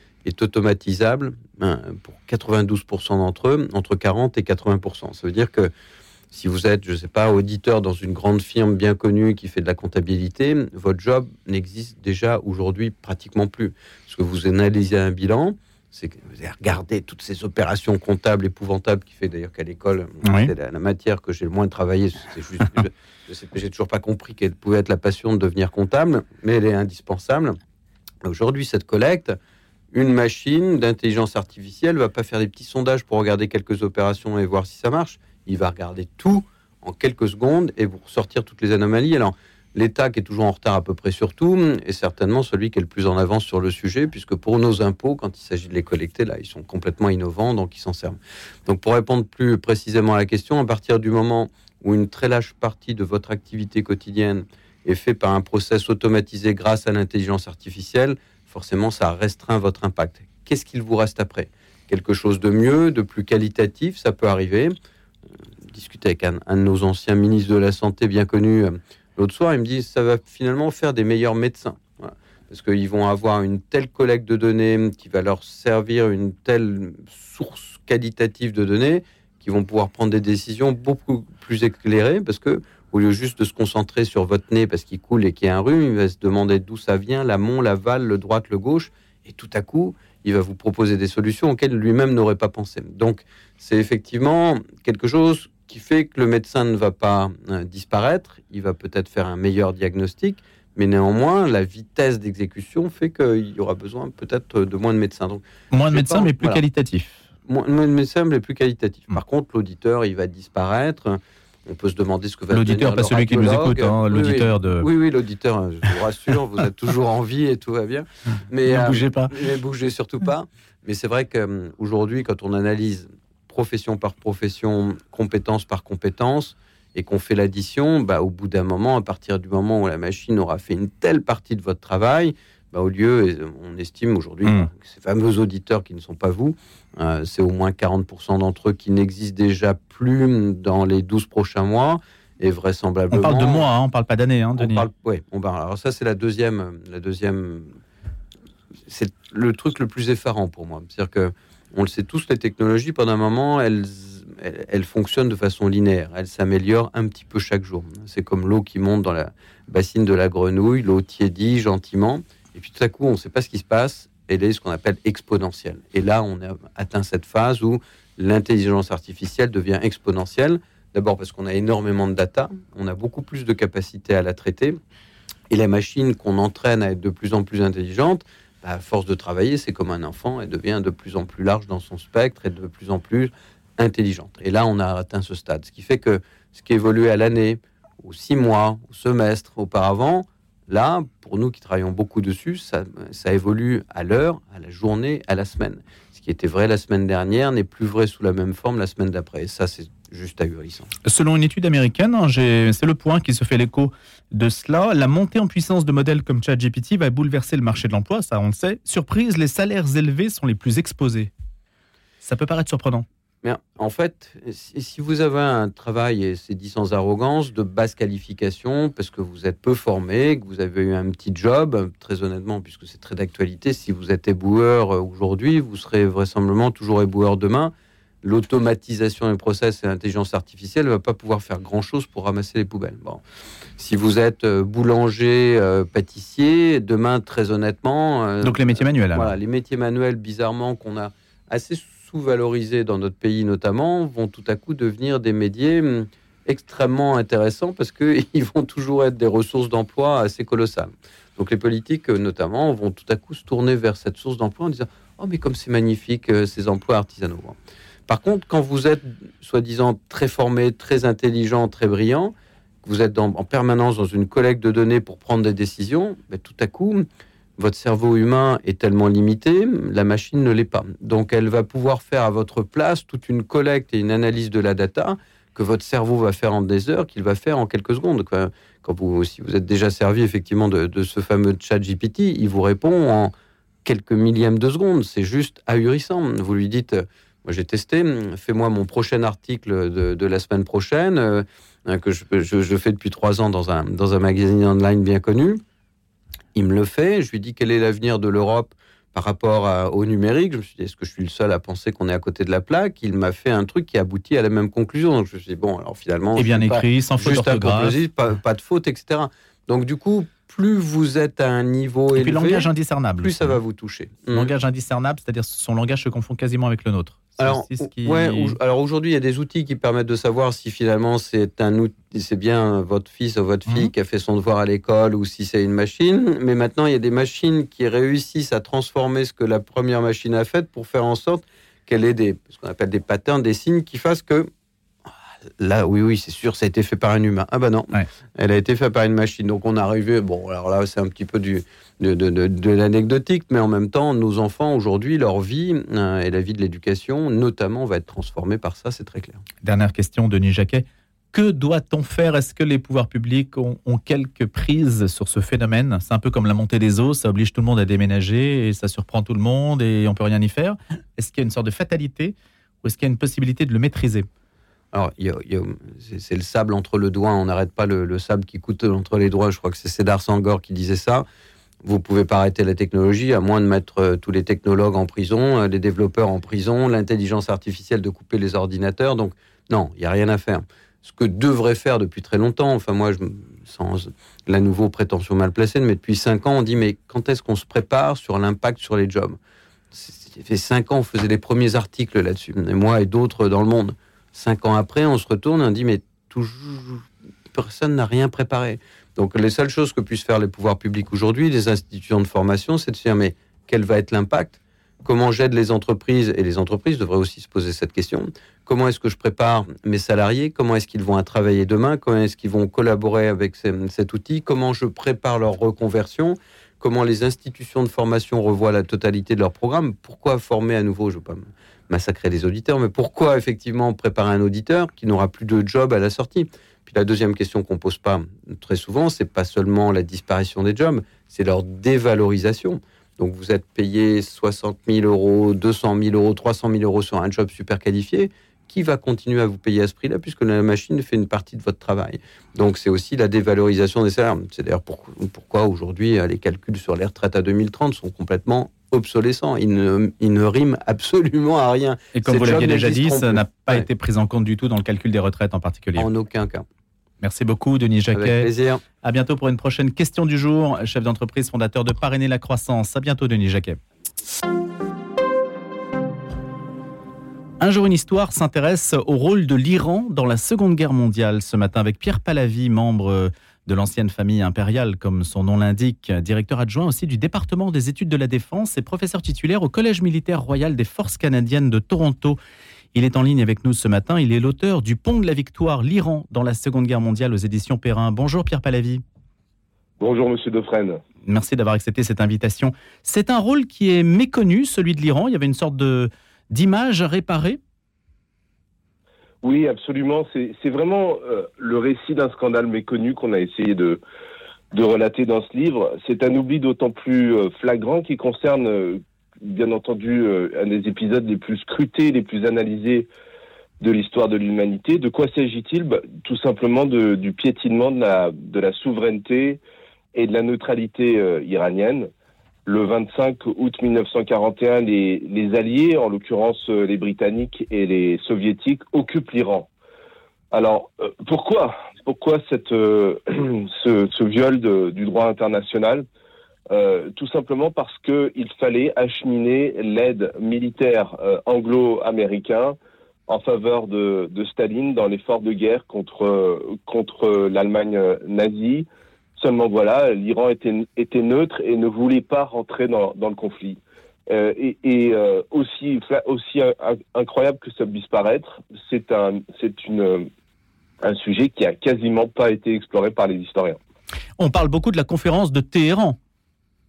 est automatisable hein, pour 92% d'entre eux, entre 40 et 80%. Ça veut dire que si vous êtes, je ne sais pas, auditeur dans une grande firme bien connue qui fait de la comptabilité, votre job n'existe déjà aujourd'hui pratiquement plus. Parce que vous analysez un bilan, c'est que vous avez regardé toutes ces opérations comptables épouvantables qui fait d'ailleurs qu'à l'école, c'est la, matière que j'ai le moins travaillé. C'est juste, je, j'ai toujours pas compris quelle pouvait être la passion de devenir comptable, mais elle est indispensable. Aujourd'hui, cette collecte, une machine d'intelligence artificielle va pas faire des petits sondages pour regarder quelques opérations et voir si ça marche. Il va regarder tout en quelques secondes et vous ressortir toutes les anomalies. Alors, l'État qui est toujours en retard à peu près sur tout est certainement celui qui est le plus en avance sur le sujet, puisque pour nos impôts, quand il s'agit de les collecter, là, ils sont complètement innovants, donc ils s'en servent. Donc, pour répondre plus précisément à la question, à partir du moment où une très large partie de votre activité quotidienne est faite par un process automatisé grâce à l'intelligence artificielle, forcément, ça restreint votre impact. Qu'est-ce qu'il vous reste après? Quelque chose de mieux, de plus qualitatif, ça peut arriver. Euh, discuter avec un, de nos anciens ministres de la Santé bien connus euh, l'autre soir, il me dit ça va finalement faire des meilleurs médecins. Parce qu'ils vont avoir une telle collecte de données qui va leur servir une telle source qualitative de données qu'ils vont pouvoir prendre des décisions beaucoup plus éclairées parce que au lieu juste de se concentrer sur votre nez parce qu'il coule et qu'il y a un rhume, il va se demander d'où ça vient, l'amont, l'aval, le droite, le gauche, et tout à coup, il va vous proposer des solutions auxquelles lui-même n'aurait pas pensé. Donc, c'est effectivement quelque chose qui fait que le médecin ne va pas euh, disparaître, il va peut-être faire un meilleur diagnostic, mais néanmoins, la vitesse d'exécution fait qu'il y aura besoin peut-être de moins de médecins. Donc, moins de médecins, mais plus qualitatifs. Moins, de médecins, mais plus qualitatifs. Par hmm. contre, l'auditeur, il va disparaître. On peut se demander ce que va L'auditeur, pas celui qui nous écoute, hein, l'auditeur de. Oui, oui, l'auditeur, je vous rassure, vous êtes toujours en vie et tout va bien. Mais ne bougez pas. Ne bougez surtout pas. Mais c'est vrai qu'aujourd'hui, quand on analyse profession par profession, compétence par compétence, et qu'on fait l'addition, bah, au bout d'un moment, à partir du moment où la machine aura fait une telle partie de votre travail, bah, au lieu, on estime aujourd'hui mmh. ces fameux auditeurs qui ne sont pas vous, euh, c'est au moins 40% d'entre eux qui n'existent déjà plus dans les 12 prochains mois. Et vraisemblablement. On parle de mois, hein, on parle pas d'années, hein, Denis. Oui, on parle. Alors ça, c'est la deuxième, la deuxième. C'est le truc le plus effarant pour moi. C'est-à-dire que on le sait tous, les technologies, pendant un moment, elles, elles, fonctionnent de façon linéaire. Elles s'améliorent un petit peu chaque jour. C'est comme l'eau qui monte dans la bassine de la grenouille, l'eau tiédit gentiment. Et puis tout à coup, on ne sait pas ce qui se passe. Elle est ce qu'on appelle exponentielle. Et là, on a atteint cette phase où l'intelligence artificielle devient exponentielle. D'abord parce qu'on a énormément de data, on a beaucoup plus de capacité à la traiter. Et la machine qu'on entraîne à être de plus en plus intelligente, à force de travailler, c'est comme un enfant, elle devient de plus en plus large dans son spectre et de plus en plus intelligente. Et là, on a atteint ce stade. Ce qui fait que ce qui évoluait à l'année, aux six mois, au semestre auparavant, là, pour nous qui travaillons beaucoup dessus, ça, évolue à l'heure, à la journée, à la semaine. Ce qui était vrai la semaine dernière n'est plus vrai sous la même forme la semaine d'après. Ça, c'est juste ahurissant. Selon une étude américaine, hein, c'est le point qui se fait l'écho de cela, la montée en puissance de modèles comme ChatGPT va bouleverser le marché de l'emploi, ça on le sait. Surprise, les salaires élevés sont les plus exposés. Ça peut paraître surprenant. Mais en fait, si vous avez un travail, et c'est dit sans arrogance, de basse qualification, parce que vous êtes peu formé, que vous avez eu un petit job, très honnêtement, puisque c'est très d'actualité, si vous êtes éboueur euh, aujourd'hui, vous serez vraisemblablement toujours éboueur demain l'automatisation des process et l'intelligence artificielle ne va pas pouvoir faire grand-chose pour ramasser les poubelles. Bon. Si vous êtes euh, boulanger, euh, pâtissier, demain, très honnêtement... Donc les métiers manuels. Voilà, les métiers manuels, bizarrement, qu'on a assez sous-valorisés dans notre pays notamment, vont tout à coup devenir des métiers hum, extrêmement intéressants parce qu'ils vont toujours être des ressources d'emploi assez colossales. Donc les politiques, notamment, vont tout à coup se tourner vers cette source d'emploi en disant « Oh, mais comme c'est magnifique, ces emplois artisanaux ». Par contre, quand vous êtes, soi-disant, très formé, très intelligent, très brillant, vous êtes en permanence dans une collecte de données pour prendre des décisions, ben, tout à coup, votre cerveau humain est tellement limité, la machine ne l'est pas. Donc elle va pouvoir faire à votre place toute une collecte et une analyse de la data que votre cerveau va faire en des heures, qu'il va faire en quelques secondes. Quand vous, si vous êtes déjà servi effectivement de, ce fameux chat GPT, il vous répond en quelques millièmes de seconde. C'est juste ahurissant. Vous lui dites, moi j'ai testé, fais-moi mon prochain article de, la semaine prochaine, euh, que je, je, fais depuis trois ans dans un, dans un magazine online bien connu. Il me le fait. Je lui dis quel est l'avenir de l'Europe par rapport au numérique? Je me suis dit, est-ce que je suis le seul à penser qu'on est à côté de la plaque? Il m'a fait un truc qui aboutit à la même conclusion. Donc je me suis dit, bon, alors finalement. Et bien écrit, sans faute d'orthographe. Pas, pas de faute, etc. Donc du coup, plus vous êtes à un niveau Et élevé, puis langage indiscernable. Plus ça va vous toucher. Langage indiscernable, c'est-à-dire son langage se confond quasiment avec le nôtre. Alors, alors aujourd'hui, il y a des outils qui permettent de savoir si finalement c'est un c'est bien votre fils ou votre fille mhm. qui a fait son devoir à l'école ou si c'est une machine. Mais maintenant, il y a des machines qui réussissent à transformer ce que la première machine a fait pour faire en sorte qu'elle ait des, ce qu'on appelle des patterns, des signes qui fassent que Là, oui, oui, c'est sûr, ça a été fait par un humain. Ah bah non, elle a été faite par une machine. Donc on est arrivé, bon, alors là, c'est un petit peu du, de, de, l'anecdotique, mais en même temps, nos enfants, aujourd'hui, leur vie euh, et la vie de l'éducation, notamment, va être transformée par ça, c'est très clair. Dernière question, Denis Jacquet. Que doit-on faire? Est-ce que les pouvoirs publics ont, ont quelques prises sur ce phénomène? C'est un peu comme la montée des eaux, ça oblige tout le monde à déménager et ça surprend tout le monde et on peut rien y faire. Est-ce qu'il y a une sorte de fatalité ou est-ce qu'il y a une possibilité de le maîtriser? Alors, c'est le sable entre le doigt, on n'arrête pas le, sable qui coûte entre les doigts. Je crois que c'est Cédar Sangor qui disait ça. Vous pouvez pas arrêter la technologie, à moins de mettre euh, tous les technologues en prison, euh, les développeurs en prison, l'intelligence artificielle de couper les ordinateurs. Donc, non, il n'y a rien à faire. Ce que devrait faire depuis très longtemps, enfin, moi, sans la nouveau prétention mal placée, mais depuis cinq ans, on dit, mais quand est-ce qu'on se prépare sur l'impact sur les jobs? Ça fait cinq ans, on faisait les premiers articles là-dessus, moi et d'autres dans le monde. Cinq ans après, on se retourne et on dit mais toujours personne n'a rien préparé. Donc les seules choses que puissent faire les pouvoirs publics aujourd'hui, les institutions de formation, c'est de se dire mais quel va être l'impact? Comment j'aide les entreprises Et les entreprises devraient aussi se poser cette question. Comment est-ce que je prépare mes salariés? Comment est-ce qu'ils vont travailler demain? Comment est-ce qu'ils vont collaborer avec cet outil? Comment je prépare leur reconversion? Comment les institutions de formation revoient la totalité de leur programme? Pourquoi former à nouveau Je ne veux pas massacrer les auditeurs, mais pourquoi effectivement préparer un auditeur qui n'aura plus de job à la sortie? Puis la deuxième question qu'on pose pas très souvent, c'est pas seulement la disparition des jobs, c'est leur dévalorisation. Donc vous êtes payé 60 000 euros, 200 000 euros, 300 000 euros sur un job super qualifié. Qui va continuer à vous payer à ce prix-là puisque la machine fait une partie de votre travail? Donc c'est aussi la dévalorisation des salaires. C'est d'ailleurs pourquoi aujourd'hui les calculs sur les retraites à 2030 sont complètement obsolescent. Il ne, il ne rime absolument à rien. Et comme vous l'aviez déjà dit, ça n'a pas été pris en compte du tout dans le calcul des retraites en particulier. En aucun cas. Merci beaucoup, Denis Jacquet. Avec plaisir. À bientôt pour une prochaine question du jour. Chef d'entreprise, fondateur de Parrainer la croissance. À bientôt, Denis Jacquet. Un jour, une histoire s'intéresse au rôle de l'Iran dans la Seconde Guerre mondiale. Ce matin, avec Pierre Palavie, membre de l'ancienne famille impériale, comme son nom l'indique, directeur adjoint aussi du département des études de la défense et professeur titulaire au Collège militaire royal des forces canadiennes de Toronto. Il est en ligne avec nous ce matin. Il est l'auteur du Pont de la Victoire, l'Iran dans la Seconde Guerre mondiale aux éditions Perrin. Bonjour Pierre Palavie. Bonjour Monsieur Defresne. Merci d'avoir accepté cette invitation. C'est un rôle qui est méconnu, celui de l'Iran. Il y avait une sorte de d'image réparée oui, absolument. C'est vraiment euh, le récit d'un scandale méconnu qu'on a essayé de, de relater dans ce livre. C'est un oubli d'autant plus euh, flagrant qui concerne, euh, bien entendu, un des épisodes les plus scrutés, les plus analysés de l'histoire de l'humanité. De quoi s'agit-il bah, Tout simplement du piétinement de la, souveraineté et de la neutralité iranienne le 25 août 1941, les, les Alliés, en l'occurrence euh, les Britanniques et les Soviétiques, occupent l'Iran. Alors, euh, pourquoi Pourquoi cette, euh, ce, viol du droit international? Tout simplement parce qu'il fallait acheminer l'aide militaire anglo-américain en faveur de, Staline dans l'effort de guerre contre, contre l'Allemagne nazie Seulement voilà, l'Iran était, neutre et ne voulait pas rentrer dans, le conflit. et, aussi, aussi incroyable que ça puisse paraître, c'est un, un sujet qui a quasiment pas été exploré par les historiens. On parle beaucoup de la conférence de Téhéran.